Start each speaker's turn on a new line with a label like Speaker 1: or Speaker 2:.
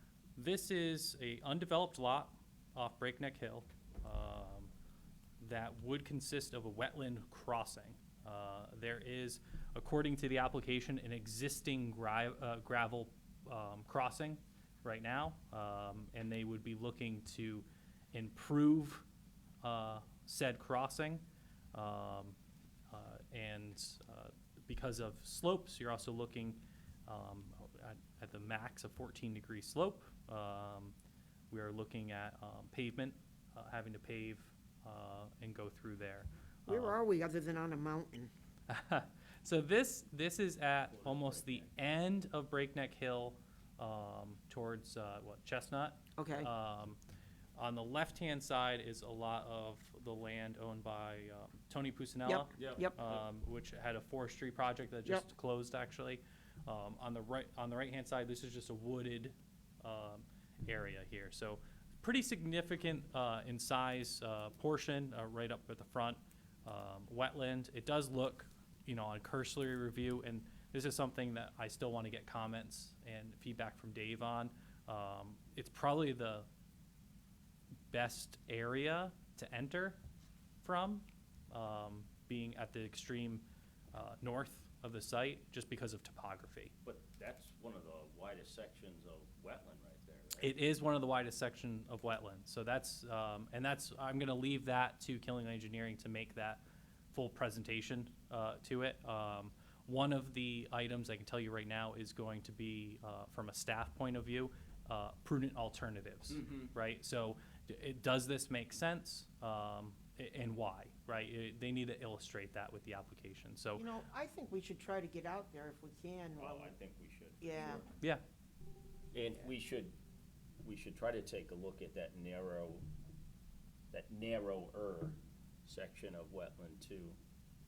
Speaker 1: this is a undeveloped lot off Breakneck Hill um, that would consist of a wetland crossing. Uh, There is, according to the application, an existing gri- uh, gravel um, crossing right now, um, and they would be looking to improve uh, said crossing. Um, uh, And uh, because of slopes, you're also looking um, at- at the max of 14-degree slope. Um, We are looking at um, pavement, uh, having to pave uh, and go through there.
Speaker 2: Where
Speaker 1: Um,
Speaker 3: Uh,
Speaker 2: are we other than on a mountain?
Speaker 1: so this this is at almost the end of Breakneck Hill, um, towards uh, what Chestnut.
Speaker 2: Okay.
Speaker 3: uh,
Speaker 1: Um, on the left-hand side is a lot of the land owned by um, Tony Pusinella
Speaker 2: Yep,
Speaker 3: Yep.
Speaker 2: yep.
Speaker 1: um, which had a forestry project that
Speaker 2: Yep.
Speaker 1: just closed actually. Um, on the right, on the right-hand side, this is just a wooded, um, area here, so pretty significant, uh, in size, uh, portion, uh, right up at the front. Um, wetland, it does look, you know, on cursory review, and this is something that I still wanna get comments and feedback from Dave on. Um, it's probably the best area to enter from, um, being at the extreme uh, north of the site, just because of topography.
Speaker 3: But that's one of the widest sections of wetland right there, right?
Speaker 1: It is one of the widest section of wetland, so that's, um, and that's, I'm gonna leave that to Killing Engineering to make that full presentation uh, to it. Um, One of the items I can tell you right now is going to be, uh, from a staff point of view, uh, prudent alternatives, right? So, d- it, does this make sense, um, a- and why, right? It- They need to illustrate that with the application, so,
Speaker 2: You know, I think we should try to get out there if we can.
Speaker 3: Well,
Speaker 2: while-
Speaker 3: I think we should.
Speaker 2: Yeah,
Speaker 1: yeah,
Speaker 3: And we should, we should try to take a look at that narrow, that narrower section of wetland too.